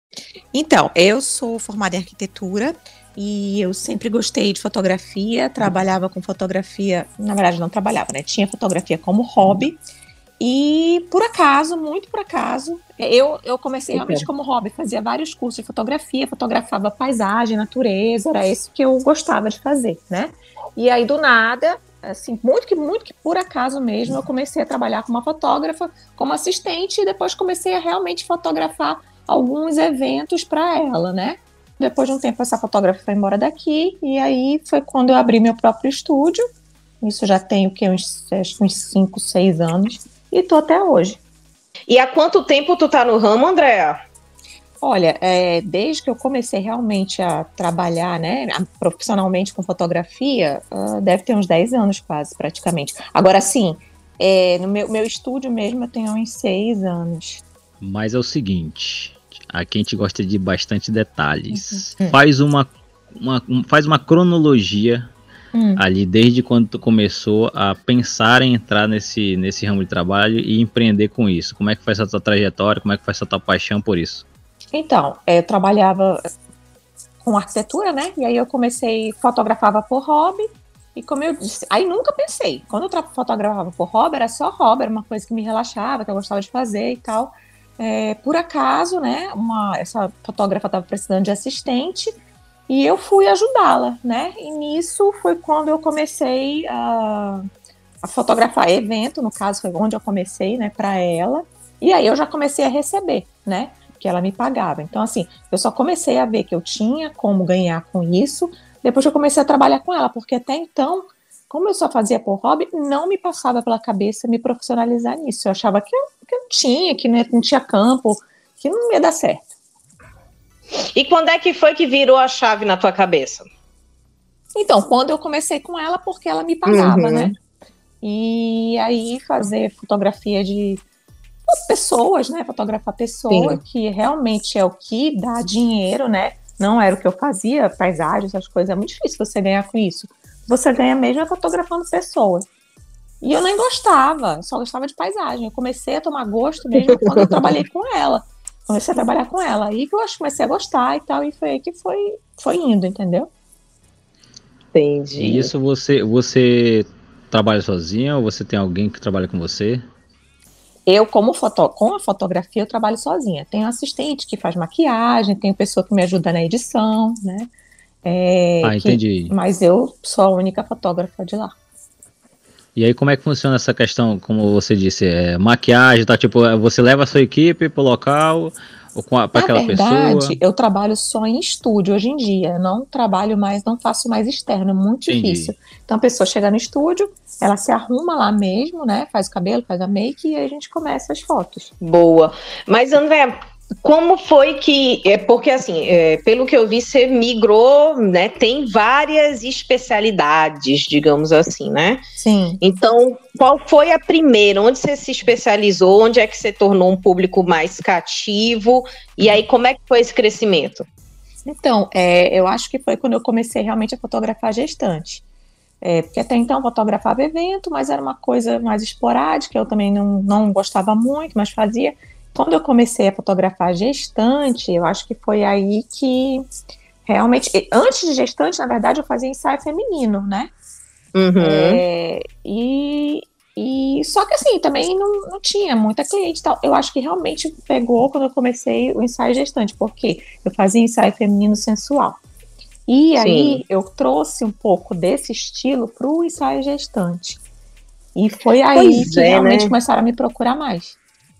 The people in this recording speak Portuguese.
Então, eu sou formada em arquitetura e eu sempre gostei de fotografia, trabalhava com fotografia, na verdade não trabalhava, né? Tinha fotografia como hobby. E por acaso, muito por acaso, eu, eu comecei realmente como hobby, fazia vários cursos de fotografia, fotografava paisagem, natureza, era isso que eu gostava de fazer, né? E aí do nada assim, muito que muito que por acaso mesmo, eu comecei a trabalhar como fotógrafa, como assistente e depois comecei a realmente fotografar alguns eventos para ela, né? Depois de um tempo essa fotógrafa foi embora daqui e aí foi quando eu abri meu próprio estúdio. Isso já tem o que uns uns 5, 6 anos e tô até hoje. E há quanto tempo tu tá no ramo, Andréa? Olha, é, desde que eu comecei realmente a trabalhar, né, profissionalmente com fotografia, uh, deve ter uns 10 anos quase, praticamente. Agora, sim, é, no meu, meu estúdio mesmo eu tenho uns 6 anos. Mas é o seguinte, aqui a gente gosta de bastante detalhes. Uhum. Faz uma, uma, faz uma cronologia Hum. ali desde quando tu começou a pensar em entrar nesse, nesse ramo de trabalho e empreender com isso? Como é que foi essa tua trajetória? Como é que foi essa tua paixão por isso? Então, eu trabalhava com arquitetura, né? E aí eu comecei, fotografava por hobby. E como eu disse, aí nunca pensei. Quando eu fotografava por hobby, era só hobby, era uma coisa que me relaxava, que eu gostava de fazer e tal. É, por acaso, né? Uma, essa fotógrafa estava precisando de assistente e eu fui ajudá-la, né? E nisso foi quando eu comecei a, a fotografar evento, no caso foi onde eu comecei, né, para ela. E aí eu já comecei a receber, né? que ela me pagava. Então, assim, eu só comecei a ver que eu tinha como ganhar com isso depois eu comecei a trabalhar com ela, porque até então, como eu só fazia por hobby, não me passava pela cabeça me profissionalizar nisso. Eu achava que eu, que eu tinha, que não tinha campo, que não ia dar certo. E quando é que foi que virou a chave na tua cabeça? Então, quando eu comecei com ela, porque ela me pagava, uhum. né? E aí fazer fotografia de pessoas, né? Fotografar pessoas, Sim. que realmente é o que dá dinheiro, né? Não era o que eu fazia, paisagens, essas coisas. É muito difícil você ganhar com isso. Você ganha mesmo fotografando pessoas. E eu nem gostava, só gostava de paisagem. Eu comecei a tomar gosto mesmo quando eu trabalhei com ela. Comecei a trabalhar com ela. Aí que eu comecei a gostar e tal. E foi aí que foi, foi indo, entendeu? Entendi. E isso você, você trabalha sozinha ou você tem alguém que trabalha com você? Eu, como foto, com a fotografia, eu trabalho sozinha. Tenho assistente que faz maquiagem, tenho pessoa que me ajuda na edição, né? É, ah, entendi. mas eu sou a única fotógrafa de lá. E aí como é que funciona essa questão, como você disse, é, maquiagem, tá? Tipo, você leva a sua equipe pro local ou para aquela verdade, pessoa? eu trabalho só em estúdio hoje em dia. não trabalho mais, não faço mais externo, é muito Entendi. difícil. Então a pessoa chega no estúdio, ela se arruma lá mesmo, né? Faz o cabelo, faz a make e aí a gente começa as fotos. Boa. Mas André, como foi que. É porque, assim, é, pelo que eu vi, você migrou, né? Tem várias especialidades, digamos assim, né? Sim. Então, qual foi a primeira? Onde você se especializou? Onde é que você tornou um público mais cativo? E aí, como é que foi esse crescimento? Então, é, eu acho que foi quando eu comecei realmente a fotografar gestante. É, porque até então eu fotografava evento, mas era uma coisa mais esporádica, eu também não, não gostava muito, mas fazia. Quando eu comecei a fotografar gestante, eu acho que foi aí que realmente. Antes de gestante, na verdade, eu fazia ensaio feminino, né? Uhum. É, e, e só que assim, também não, não tinha muita cliente tal. Eu acho que realmente pegou quando eu comecei o ensaio gestante, porque eu fazia ensaio feminino sensual. E aí Sim. eu trouxe um pouco desse estilo para o ensaio gestante. E foi aí pois que é, realmente né? começaram a me procurar mais.